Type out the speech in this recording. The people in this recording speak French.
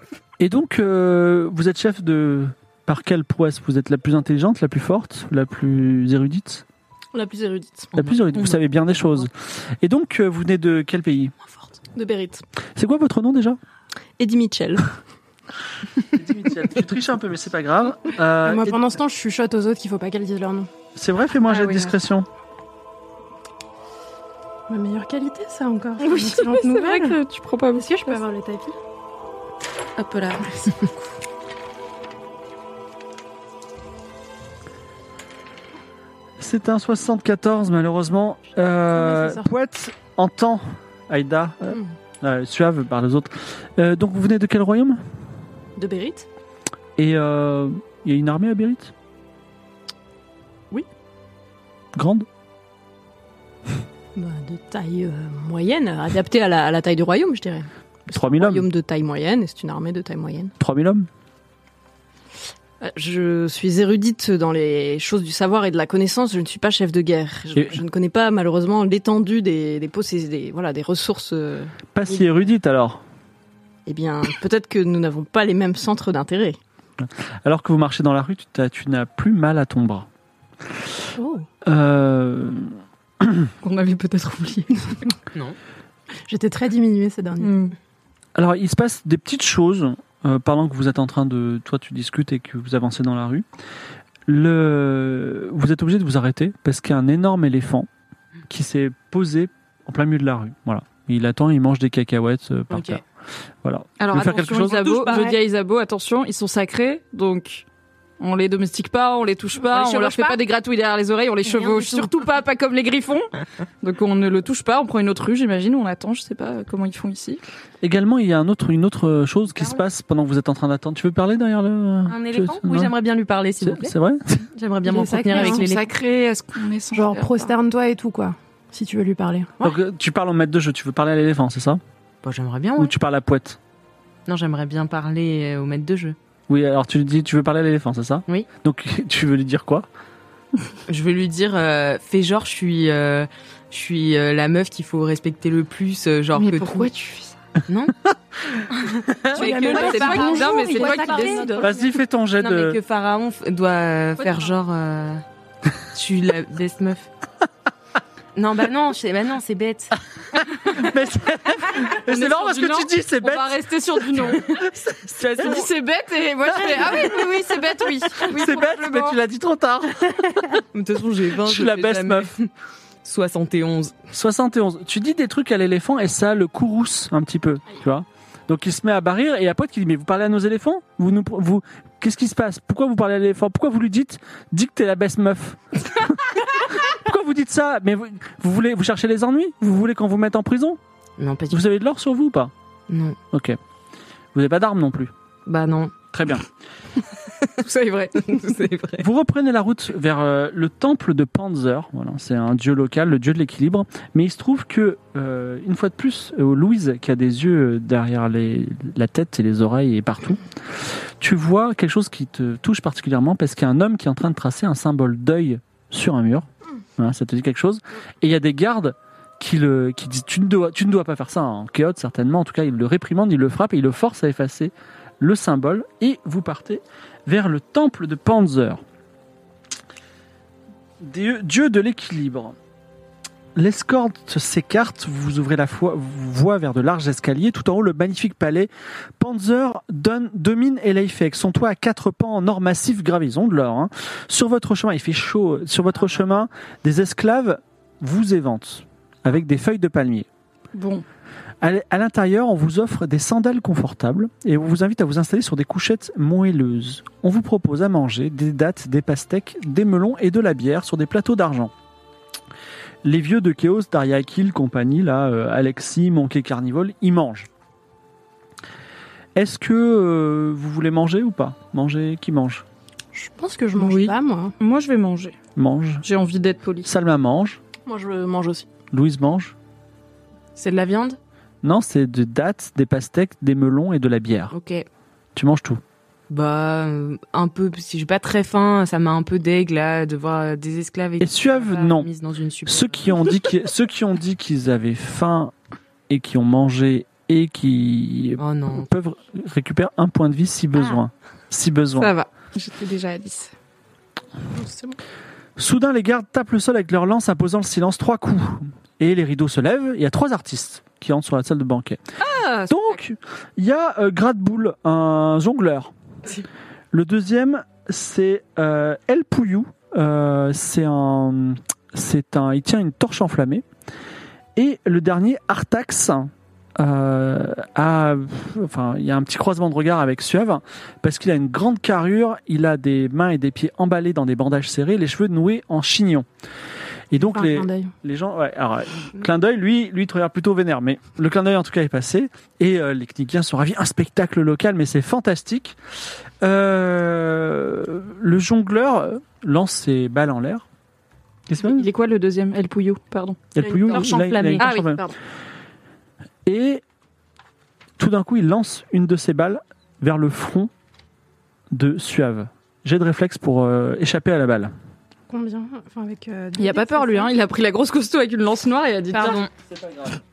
Et donc, euh, vous êtes chef de. Par quelle prouesse Vous êtes la plus intelligente, la plus forte, la plus érudite La plus érudite. La plus érudite. Vous savez bien des choses. Et donc, euh, vous venez de quel pays De Bérite. C'est quoi votre nom déjà Eddie Mitchell. Tu triches un peu, mais c'est pas grave. Euh, Moi, et- pendant ce temps, je chuchote aux autres qu'il faut pas qu'elles disent leur nom. c'est vrai, fais-moi un Ah jet de oui, discrétion. Ma meilleure qualité, ça encore. Oui, C'est une excellente c'est vrai nouvelle. que tu prends pas Est-ce que je peux avoir le tapis Hop là. C'est un 74, malheureusement. Euh, Ah, mais ça sort. Hmm. Poète entend Aïda, euh, euh, suave par les autres. Euh, donc, vous venez de quel royaume De Bérite Et euh, il y a une armée à Bérite Oui. Grande Bah, De taille euh, moyenne, adaptée à la, à la taille du royaume, je dirais. 3000 hommes Royaume de taille moyenne, et c'est une armée de taille moyenne. 3000 hommes Euh, Je suis érudite dans les choses du savoir et de la connaissance. Je ne suis pas chef de guerre. Je, Et- je ne connais pas malheureusement l'étendue des, des, possé- des- voilà des ressources. euh, Pas si érudite alors. Eh bien, peut-être que nous n'avons pas les mêmes centres d'intérêt. Alors que vous marchez dans la rue, tu, t'as- tu n'as plus mal à ton bras. Oh. Euh, On avait peut-être oublié. J'étais très diminuée ces derniers. Mm. alors il se passe des petites choses euh, pendant que vous êtes en train de... Toi tu discutes et que vous avancez dans la rue. Le, vous êtes obligé de vous arrêter parce qu'il y a un énorme éléphant qui s'est posé en plein milieu de la rue. Voilà. Il attend, il mange des cacahuètes euh, par Ok. terre. Voilà. Alors Tu veux faire quelque attention chose Isabeau, pas, je ouais. dis à Isabeau, attention, ils sont sacrés, donc on les domestique pas, on les touche On pas, les on, leur chevauche fait pas. pas des gratouilles derrière les oreilles, on les Rien du chevauche tout. surtout pas, pas comme les griffons. Donc on ne le touche pas, on prend une autre rue, j'imagine, ou on attend, je sais pas comment ils font ici. Également, il y a un autre, une autre chose qui se passe pendant que vous êtes en train d'attendre. Tu veux parler derrière le... Bah Un tu- éléphant Oui, non j'aimerais bien lui parler, s'il vous C'est plaît. c'est vrai J'aimerais bien Il est m'entretenir sacré, avec hein. Ils sont l'éléphant. sacrés, est-ce qu'on est sans Genre, faire prosterne-toi et tout, quoi. Si tu veux lui parler. Donc, euh, tu parles en maître de jeu, tu veux parler à l'éléphant, c'est ça Bah, j'aimerais bien, Ou ouais. tu parles à Pouette Non, j'aimerais bien parler euh, au maître de jeu. Oui, alors tu lui dis, tu veux parler à l'éléphant, c'est ça Oui. Donc tu veux lui dire quoi Je vais lui dire, euh, fais genre, je suis, euh, je suis euh, la meuf qu'il faut respecter le plus, euh, genre Mais que pourquoi tu fais ça Non. Mais as que- même pas c'est fait toi qui- bonjour, non, mais c'est il toi va qui parler. décides. Vas-y, fais ton jet non, de. mais que Pharaon f- doit euh, faire genre, euh, je suis la best meuf. Non, bah non, je- bah non, c'est bête. Mais c'est mais c'est sur marrant parce du que lent, tu dis, c'est On bête. va rester sur du nom. Tu dis c'est bête et moi je fais ah oui oui oui c'est bête oui. Oui, C'est bête, mais probablement. tu l'as dit trop tard. De toute façon, j'ai 20. Je suis la fais best jamais- meuf. 71. 71. Tu dis des trucs à l'éléphant et ça le courrouce un petit peu, tu vois. Donc il se met à barrir et il y a Pote qui dit mais vous parlez à nos éléphants Vous nous vous qu'est-ce qui se passe Pourquoi vous parlez à l'éléphant Pourquoi vous lui dites dis que t'es la best meuf Pourquoi vous dites ça Mais vous, vous voulez vous cherchez les ennuis Vous voulez qu'on vous mette en prison Non, pas du tout. Vous avez de l'or sur vous ou pas Non. Ok. Vous n'avez pas d'armes non plus. Bah non. Très bien. Tout ça est vrai. c'est vrai. Vous reprenez la route vers euh, le temple de Panzer. Voilà, c'est un dieu local, le dieu de l'équilibre. Mais il se trouve que, euh, une fois de plus, euh, Louise, qui a des yeux euh, derrière les- la tête et les oreilles et partout, tu vois quelque chose qui te touche particulièrement parce qu'il y a un homme qui est en train de tracer un symbole d'œil sur un mur. Voilà, ça te dit quelque chose. Et il y a des gardes qui, le, qui disent tu ne, dois, tu ne dois pas faire ça. En chaos, certainement. En tout cas, il le réprimande, il le frappe et il le force à effacer le symbole. Et vous partez vers le temple de Panzer. Dieu, dieu de l'équilibre. l'escorte s'écarte, vous ouvrez la foi- voie vers de larges escaliers. Tout en haut, le magnifique palais Panzer donne, domine et Leifek. Son toit à quatre pans en or massif gravé, ils ont de l'or. hein. Sur votre chemin, il fait chaud, sur votre chemin, des esclaves vous éventent avec des feuilles de palmier. Bon. À l- à l'intérieur, on vous offre des sandales confortables et on vous invite à vous installer sur des couchettes moelleuses. On vous propose à manger des dattes, des pastèques, des melons et de la bière sur des plateaux d'argent. Les vieux de Chaos, Dariakil, compagnie, là, euh, Alexis, Monkey Carnivore, ils mangent. Est-ce que euh, vous voulez manger ou pas Manger, qui mange Je pense que je mange pas, moi. Moi, je vais manger. Mange. J'ai envie d'être poli. Salma mange. Moi, je mange aussi. Louise mange. C'est de la viande Non, c'est des dattes, des pastèques, des melons et de la bière. Ok. Tu manges tout. Bah, euh, un peu, si j'ai pas très faim, ça m'a un peu deg là, de voir des esclaves et euh, Et Bah, suave, non. mises dans une soupe. Ceux qui ont dit qu'ils- ceux qui ont dit qu'ils avaient faim et qui ont mangé et qui Oh non. peuvent récupérer un point de vie si besoin. Si besoin. Ça va. J'étais déjà à 10. C'est bon. Soudain, les gardes tapent le sol avec leurs lances, imposant le silence trois coups. Et les rideaux se lèvent. Il y a trois artistes qui entrent sur la salle de banquet. Donc, il y a euh, Gradboul, un jongleur. Le deuxième, c'est euh, El Pouillou. Euh, c'est un, c'est un, il tient une torche enflammée. Et le dernier, Artax. euh, a- enfin, il y a un petit croisement de regard avec Suave parce qu'il a une grande carrure, il a des mains et des pieds emballés dans des bandages serrés, les cheveux noués en chignon. Et donc Enfin, Ah, les, clin d'œil. les gens, ouais, alors, ouais, clin d'œil, lui, lui, il te regarde plutôt vénère, mais le clin d'œil en tout cas est passé. Et euh, les Knikiens sont ravis. Un spectacle local, mais c'est fantastique. Euh, le jongleur euh, lance ses balles en l'air. Qu'est-ce que Il est quoi le deuxième El Pouillou, pardon. Il y a le pouillou, il a- il a une torche Ah oui, enflammée. pardon. Et tout d'un coup, il lance une de ses balles vers le front de Suave. J'ai de réflexe pour euh, échapper à la balle. Combien Enfin, avec. euh, Il a pas peur lui, hein. Il a pris la grosse costaud avec une lance noire et a dit bah, Pardon. Pardon.